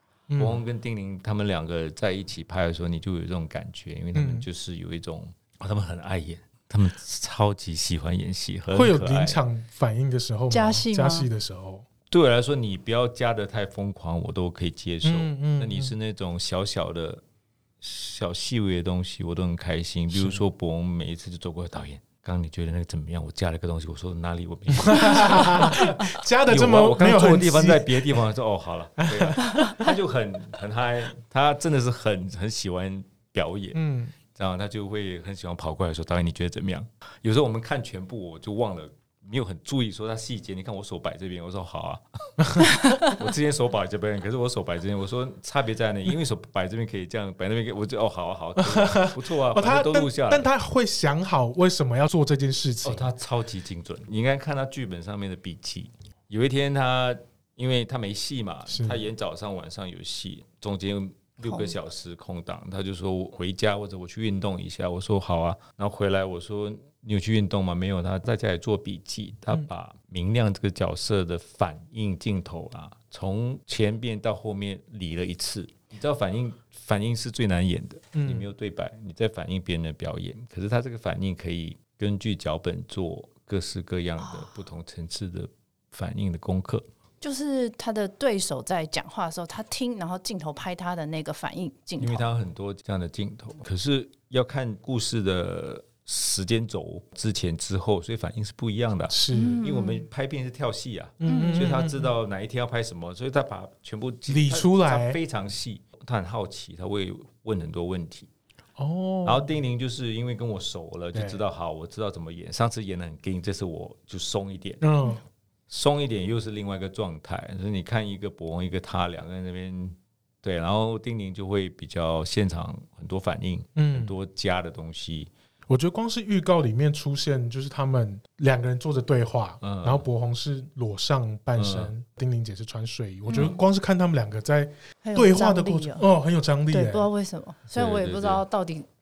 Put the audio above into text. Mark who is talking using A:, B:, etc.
A: 柏宏跟丁宁他们两个在一起拍的时候，你就有这种感觉，因为他们就是有一种，他们很爱演，他们超级喜欢演戏。
B: 会有临场反应的时候吗？
C: 加戏
B: 加戏的时候，
A: 对我来说，你不要加的太疯狂，我都可以接受。那你是那种小小的。小细微的东西我都很开心，比如说柏宏每一次就走过来，导演，刚刚你觉得那个怎么样？我加了个东西，我说哪里我没
B: 加的这么
A: 我刚刚错的地方在别的地方，说哦好了，他就很很嗨，他真的是很很喜欢表演，嗯，然后他就会很喜欢跑过来说，导演你觉得怎么样？有时候我们看全部我就忘了。没有很注意说他细节，你看我手摆这边，我说好啊，我之前手摆这边，可是我手摆这边，我说差别在哪？因为手摆这边可以这样，摆那边可以，我就哦好啊好啊，不错啊，他都录下来
B: 但，但他会想好为什么要做这件事情，
A: 哦，他超级精准。你应该看他剧本上面的笔记。有一天他因为他没戏嘛，他演早上晚上有戏，中间六个小时空档，他就说我回家或者我去运动一下，我说好啊，然后回来我说。你有去运动吗？没有，他在家里做笔记。他把明亮这个角色的反应镜头啊，从前边到后面理了一次。你知道反应反应是最难演的，你没有对白，你在反应别人的表演。可是他这个反应可以根据脚本做各式各样的不同层次的反应的功课。
C: 就是他的对手在讲话的时候，他听，然后镜头拍他的那个反应镜头。
A: 因为他有很多这样的镜头，可是要看故事的。时间轴之前之后，所以反应是不一样的。
B: 是，
A: 因为我们拍片是跳戏啊，嗯，所以他知道哪一天要拍什么，所以他把全部
B: 理出来，
A: 他非常细。他很好奇，他会问很多问题。哦，然后丁宁就是因为跟我熟了，就知道好，我知道怎么演。上次演的很硬，这次我就松一点。嗯，松一点又是另外一个状态。所以你看，一个柏宏，一个他，两个人那边对，然后丁宁就会比较现场很多反应，嗯，很多加的东西。
B: 我觉得光是预告里面出现，就是他们两个人坐着对话，嗯、然后柏宏是裸上半身，嗯、丁玲姐是穿睡衣。嗯、我觉得光是看他们两个在对话的过程，哦，很有张力。
C: 对，不知道为什么，虽然我也不知道到底